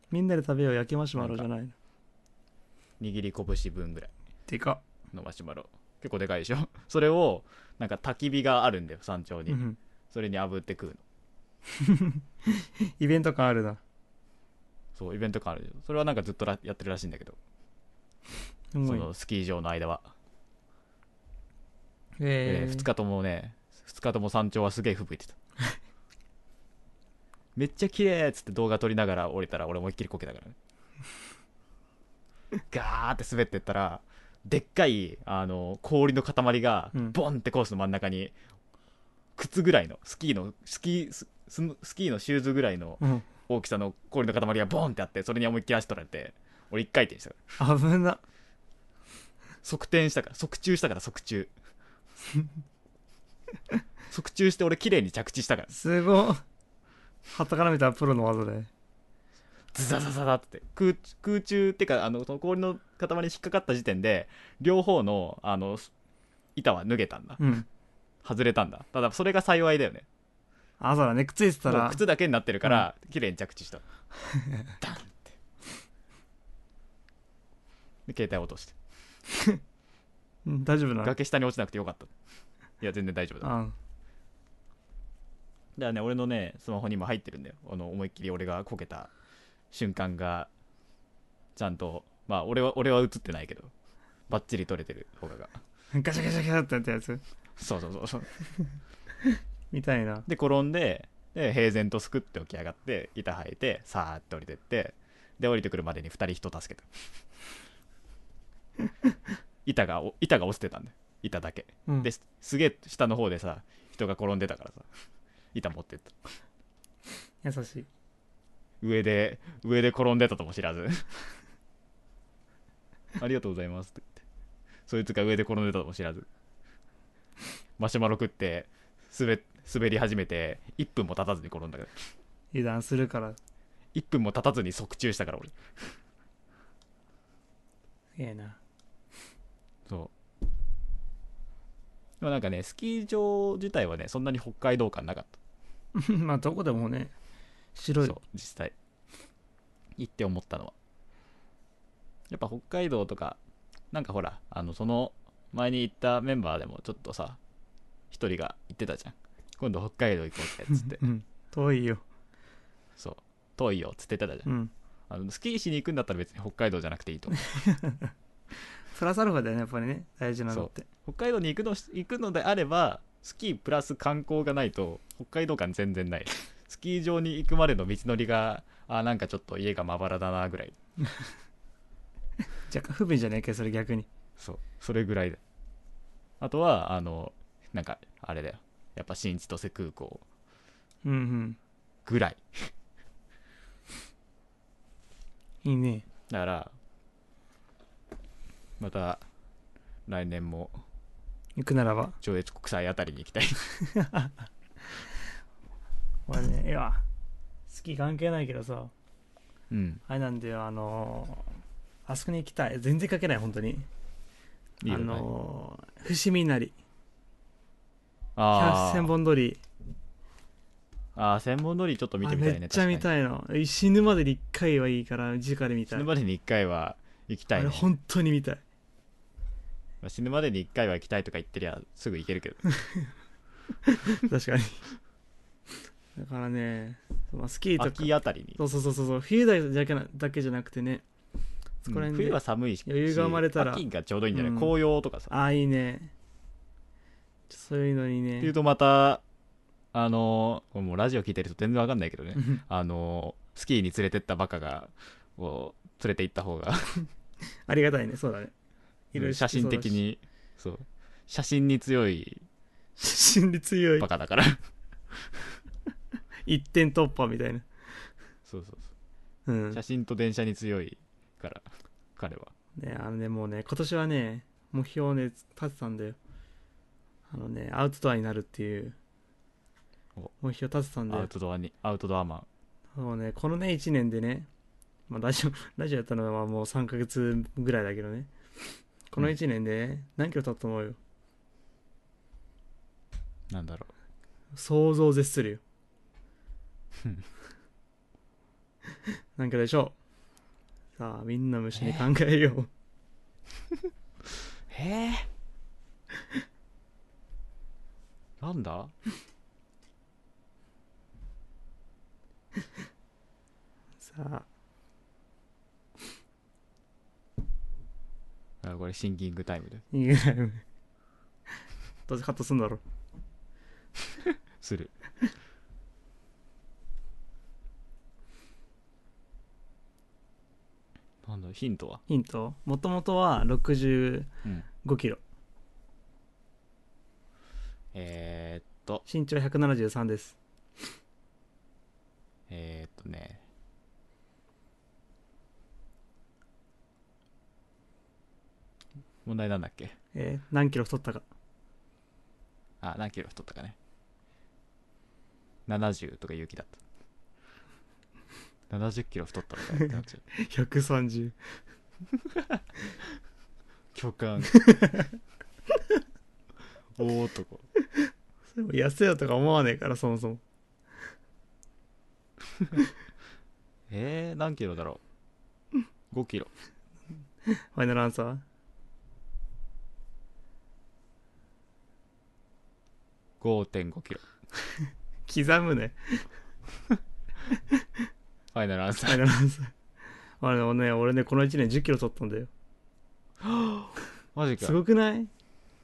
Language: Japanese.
みんなで食べよう焼きマシュマロじゃないの握り拳分ぐらいでかっのマシュマロ結構でかいでしょそれをなんか焚き火があるんだよ山頂に、うんそれに炙って食うのイベント感あるなそうイベント感あるでしょそれはなんかずっとらやってるらしいんだけどすそごいのスキー場の間は、えでー2日ともね2日とも山頂はすげえ吹雪いてためっちゃ綺麗っつって動画撮りながら降りたら俺思いっきりこけたからね ガーって滑ってったらでっかいあの氷の塊がうんボンってコースの真ん中に靴ぐらいのスキーのスキーススノスキーのシューズぐらいのうん大きさの氷の塊がボンってあってそれに思いっきり足取られて俺1回転したから危な側転したから側中したから側 中側中して俺綺麗に着地したからすごいはたから見たらプロの技でズザザザザって空空中ってかあのその氷の塊に引っかかった時点で両方のあの板は脱げたんだうん外れたんだただそれが幸いだよねあそうだねくっついてたもうら靴だけになってるから綺麗に着地 したダンってで携帯落としてうん大丈夫なの崖下に落ちなくてよかったいや全然大丈夫だあだからね俺のねスマホに今入ってるんだよあの思いっきり俺がこけた瞬間がちゃんとまあ俺は俺は映ってないけどバッチリ撮れてる他がガシャガシャガシャってやったやつそうそうそうそうみたいなで転んでで平然とすくって起き上がって板履いてさーって降りてってで降りてくるまでに2人人助けた板がお板が落ちてたんだよ板だけうんですすげえ下の方でさ人が転んでたからさ板持ってった優しい上で上で転んでたとも知らず ありがとうございますって言ってそいつが上で転んでたとも知らずマシュマロ食って滑滑り始めて1分も経たずに転んだから油断するから1分も経たずに即中したから俺すげえなそうでもなんかねスキー場自体はねそんなに北海道感なかった まあどこでもね白いそう実際行って思ったのはやっぱ北海道とかなんかほらあのその前に行ったメンバーでもちょっとさ一人が行ってたじゃん今度北海道行こうぜっつって うん遠いよそう遠いよっつって言ってたじうゃんんあのスキーしに行くんだったら別に北海道じゃなくていいと思プラスアルファだよねやっぱりね大事なのってう北海道に行くのし行くのであればスキープラス観光がないと北海道感全然ないスキー場に行くまでの道のりがあなんかちょっと家がまばらだなぐらい若干不便じゃねえかよそれ逆にそうそれぐらいだあとはあのなんかあれだよやっぱ新千歳空港うんぐらいうんいいねだからまた来年も行くならば上越国際あたりに行きたい 俺ねいや好き関係ないけどさうんあれなんだよあのーあそこに行きたい全然書けない本当にいいよあねのー伏見稲荷あ百ー千本鳥居あー千本通りちょっと見てみたいあねめっちゃ見いたいの死ぬまでに一回はいいから直で見た死いぬまでに1回は行きたあい、れね、本当に見たいまあ死ぬまでに1回は行きたいとか言ってりゃすぐ行けるけど確かに だからね、まあ、スキーとか秋あたりにそうそうそうそう冬だけじゃなだけじゃなくてねそこらうん辺で冬は寒いし余裕が生まれたら秋がちょうどいいんじゃない、うん紅葉とかさああいいねちょそういうのにっていうねとまたあのこれもうラジオ聞いてると全然わかんないけどねうんあのスキーに連れてったバカがこう連れて行った方が ありがたいねそうだねいろいろ写真的にそう写真に強い写真に強いバカだから一点突破みたいなそうそううそんう写真と電車に強いから彼はねあのねもうね今年はね目標をね立てたんだよあのねアウトドアになるっていうお目標立てたんだアよウトドアにアウトドアマンもうねこのね1年でね、まあ、ラジオ ラジオやったのはもう3ヶ月ぐらいだけどねこの1年で、ね何キロ経ったと思うよなんだろう想像を絶するよ何キロでしょうさあみんな虫に考えよう、へえ なんださああこれシンキングタイムでいいぐらいどうせカットすんだろする なんだヒントはヒントもともとは65うんキロえー、っと身長173ですえー、っとね問題なんだっけえー何キロ太ったかあ何キロ太ったかね70とか勇気だった70キロ太ったのかよってなっ ちゃう130巨 漢大男それも痩せようとか思わねえからそもそもえー、何キロだろう5キロファイナルアンサー5.5キロ刻むねファイナルアンサ ファーイナルアンサーあれね俺ねこの1年1 0キロ太ったんだよマジかすごくない